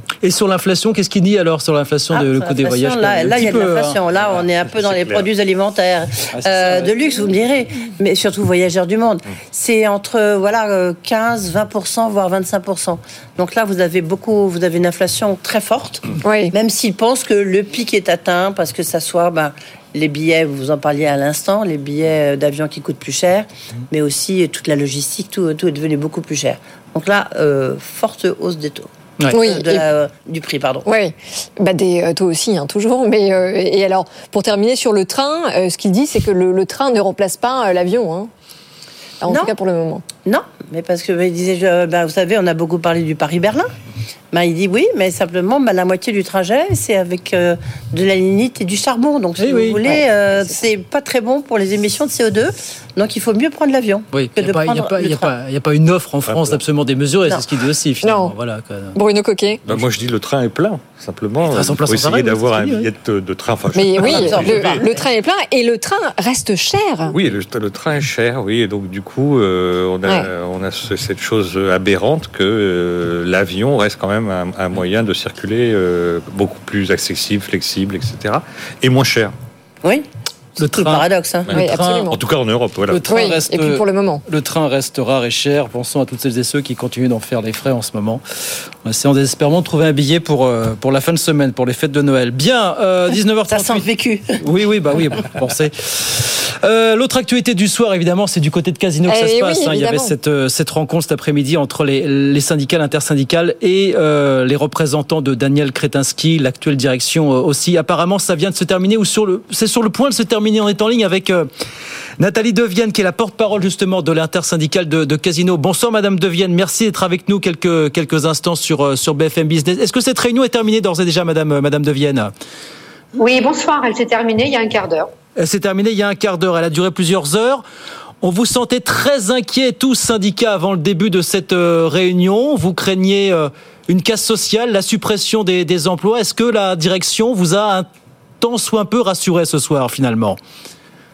Et sur l'inflation, qu'est-ce qu'il dit alors sur l'inflation Ah, de, le sur coût des voyages Là, il y a de l'inflation. hein. Là, on est un peu dans les clair. produits alimentaires Ah, euh, ça, de luxe, vous me direz, mais surtout voyageurs du monde. C'est entre voilà euh, 15, 20 voire 25 Donc là, vous avez beaucoup, vous avez une inflation très forte, Oui. même s'ils pensent que le pic est atteint, parce que ça soit ben, les billets, vous en parliez à l'instant, les billets d'avion qui coûtent plus cher, mais aussi euh, toute la logistique, tout, tout est devenu beaucoup plus cher. Donc là, euh, forte hausse des taux. Ouais. Oui, Euh, de et- la- euh, du prix, pardon. Oui, bah des euh, taux aussi, hein, toujours. Mais euh, et alors, pour terminer sur le train, euh, ce qu'il dit, c'est que le, le train ne remplace pas euh, l'avion. Hein. En Non. tout cas pour le moment. Non, mais parce que il disait, je- ben, vous savez, on a beaucoup parlé du Paris-Berlin. Ben, il dit oui, mais simplement, ben, la moitié du trajet, c'est avec euh, de la lignite et du charbon. Donc, si vous oui. voulez, Ouais, euh, c'est pas très bon pour les émissions de CO2. Donc, il faut mieux prendre l'avion. Oui, que il n'y de a, pas- il y a prendre pas- il y le a pas- a une offre en France absolument démesurée, c'est ce qu'il dit aussi finalement. Non. Voilà, quoi. Bruno Coquet. Bah, moi, je dis le train est plein, simplement. Il faut essayer d'avoir c'est un billet de, de train. Enfin, Mais oui, le, train est plein et le train reste cher. Oui, le, le train est cher, oui, et donc du coup, euh, on a, Ouais. on a ce- cette chose aberrante que euh, l'avion reste quand même un, moyen de circuler euh, beaucoup plus accessible, flexible, etc., et moins cher. Oui. Le train, paradoxe. Hein. le Oui, train- absolument. En tout cas en Europe, voilà. Le train Oui, reste, et puis pour le moment. le train reste rare et cher. Pensons à toutes celles et ceux qui continuent d'en faire les frais en ce moment. On essaie en désespérant de trouver un billet pour, euh, pour la fin de semaine, pour les fêtes de Noël. Bien, euh, 19h38. Ça sent vécu. Oui, oui, bah oui, pensez. Euh, L'autre actualité du soir, évidemment, c'est du côté de Casino que ça Eh se oui, passe. hein. Il y avait cette, euh, cette rencontre cet après-midi entre les, les syndicats, l'intersyndicale et euh, les représentants de Daniel Kretinsky, l'actuelle direction euh, aussi. Apparemment, ça vient de se terminer ou sur le, c'est sur le point de se terminer. On est en ligne avec euh, Nathalie Devienne, qui est la porte-parole justement de l'intersyndicale de, de Casino. Bonsoir, Madame Devienne. Merci d'être avec nous quelques, quelques instants sur, euh, sur BFM Business. Est-ce que cette réunion est terminée d'ores et déjà, Madame, euh, Madame Devienne? Oui, bonsoir. Elle s'est terminée il y a un quart d'heure. Elle s'est terminée il y a un quart d'heure. Elle a duré plusieurs heures. On vous sentait très inquiet, tous syndicats, avant le début de cette réunion. Vous craignez une casse sociale, la suppression des, des emplois. Est-ce que la direction vous a tant soit un peu rassuré ce soir, finalement